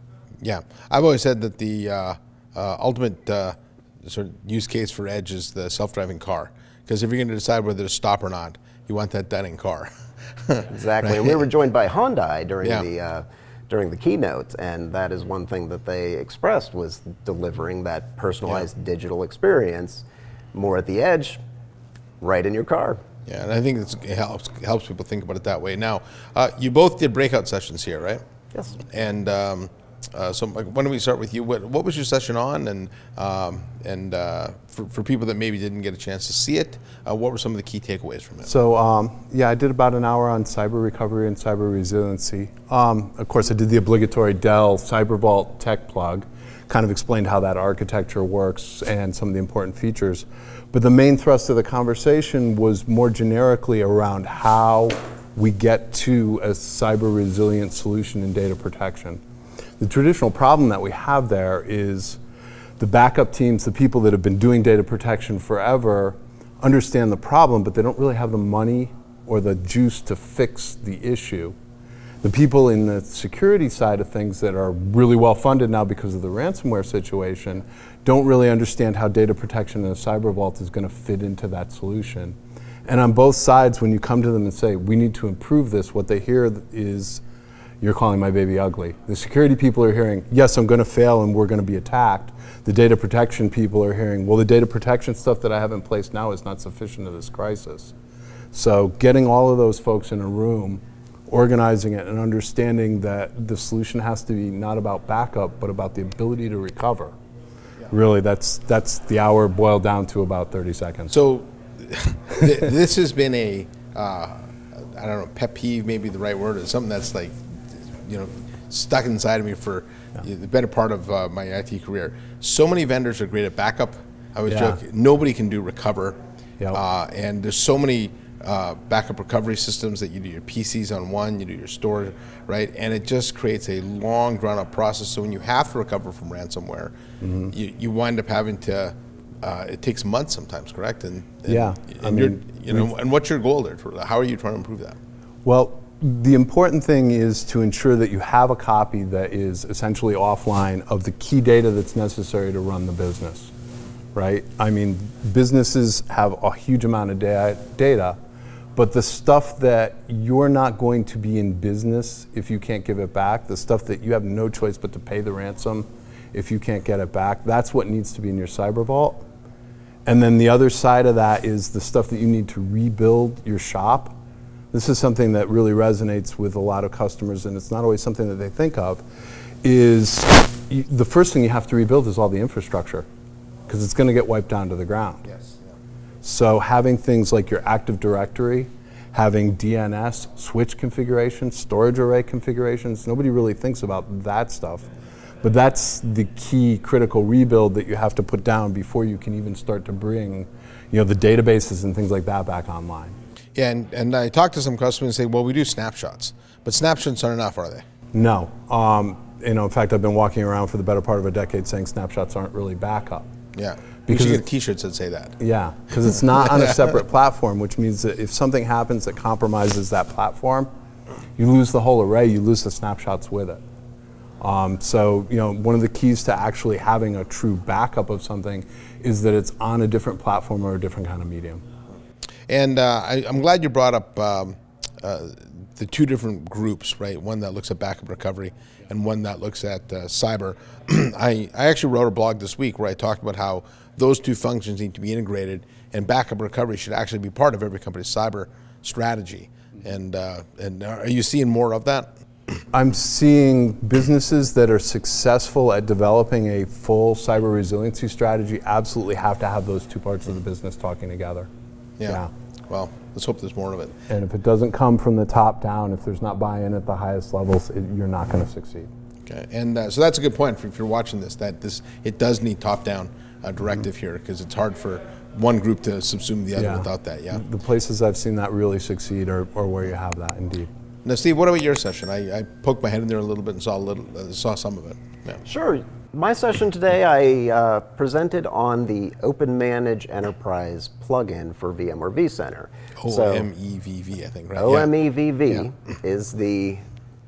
Yeah, I've always said that the uh, uh, ultimate uh, sort of use case for edge is the self-driving car, because if you're going to decide whether to stop or not, you want that done in car. exactly, and we were joined by Hyundai during Yeah. the uh, during the keynote, and that is one thing that they expressed was delivering that personalized digital experience more at the edge, right in your car. Yeah, and I think it's, it helps helps people think about it that way. Now, uh, you both did breakout sessions here, right? Yes. And um, uh, so, why don't we start with you? What, what was your session on? And um, and uh, for, for people that maybe didn't get a chance to see it, uh, what were some of the key takeaways from it? So um, yeah, I did about an hour on cyber recovery and cyber resiliency. Um, of course, I did the obligatory Dell Cyber Vault tech plug, kind of explained how that architecture works and some of the important features. But the main thrust of the conversation was more generically around how we get to a cyber resilient solution in data protection. The traditional problem that we have there is the backup teams, the people that have been doing data protection forever, understand the problem, but they don't really have the money or the juice to fix the issue. The people in the security side of things that are really well funded now because of the ransomware situation don't really understand how data protection in a cyber vault is going to fit into that solution. And on both sides, when you come to them and say, we need to improve this, what they hear is, you're calling my baby ugly. The security people are hearing, yes, I'm going to fail and we're going to be attacked. The data protection people are hearing, well, the data protection stuff that I have in place now is not sufficient to this crisis. So getting all of those folks in a room, organizing it, and understanding that the solution has to be not about backup, but about the ability to recover. Really, that's that's the hour boiled down to about 30 seconds. So, th- this has been a uh, I don't know pet peeve, maybe the right word, is something that's like you know stuck inside of me for the better part of uh, my IT career. So many vendors are great at backup. I was Yeah. joking. Nobody can do recover, Yep. uh, and there's so many uh, backup recovery systems that you do your PCs on one, you do your store, right, and it just creates a long, drawn-out process. So when you have to recover from ransomware, Mm-hmm. you, you wind up having to. Uh, it takes months sometimes, correct? And, and Yeah, and I you're, mean, you know, and what's your goal there? How are you trying to improve that? Well, the important thing is to ensure that you have a copy that is essentially offline of the key data that's necessary to run the business, right? I mean, businesses have a huge amount of da- data, but the stuff that you're not going to be in business if you can't give it back, the stuff that you have no choice but to pay the ransom if you can't get it back, that's what needs to be in your cyber vault. And then the other side of that is the stuff that you need to rebuild your shop. This is something that really resonates with a lot of customers, and it's not always something that they think of. Is the first thing you have to rebuild is all the infrastructure, because it's going to get wiped down to the ground. Yes. So having things like your Active Directory, having DNS, switch configurations, storage array configurations, nobody really thinks about that stuff. But that's the key critical rebuild that you have to put down before you can even start to bring, you know, the databases and things like that back online. Yeah, and, and I talked to some customers and say, well, we do snapshots, but snapshots aren't enough, are they? No. Um, you know, in fact, I've been walking around for the better part of a decade saying snapshots aren't really backup. Yeah. Because should get T-shirts that say that. Yeah, because it's not on a separate platform, which means that if something happens that compromises that platform, you lose the whole array, you lose the snapshots with it. Um, so, you know, one of the keys to actually having a true backup of something is that it's on a different platform or a different kind of medium. And uh, I, I'm glad you brought up um, uh, the two different groups, right? One that looks at backup recovery and one that looks at uh, cyber. I, I actually wrote a blog this week where I talked about how those two functions need to be integrated and backup recovery should actually be part of every company's cyber strategy. And, uh, and are you seeing more of that? I'm seeing businesses that are successful at developing a full cyber resiliency strategy absolutely have to have those two parts of the business talking together. Well, let's hope there's more of it. And if it doesn't come from the top down, if there's not buy-in at the highest levels, it, you're not going to succeed. Okay, and uh, so that's a good point if you're watching this. That this it does need top-down uh, directive here because it's hard for one group to subsume the other without that. Yeah. The places I've seen that really succeed are, are where you have that, indeed. Now, Steve, what about your session? I, I poked my head in there a little bit and saw a little, uh, saw some of it. Yeah. Sure. My session today, I uh, presented on the OpenManage Enterprise plugin for VMware vCenter. O M E V V, I think, right? OMEVV is the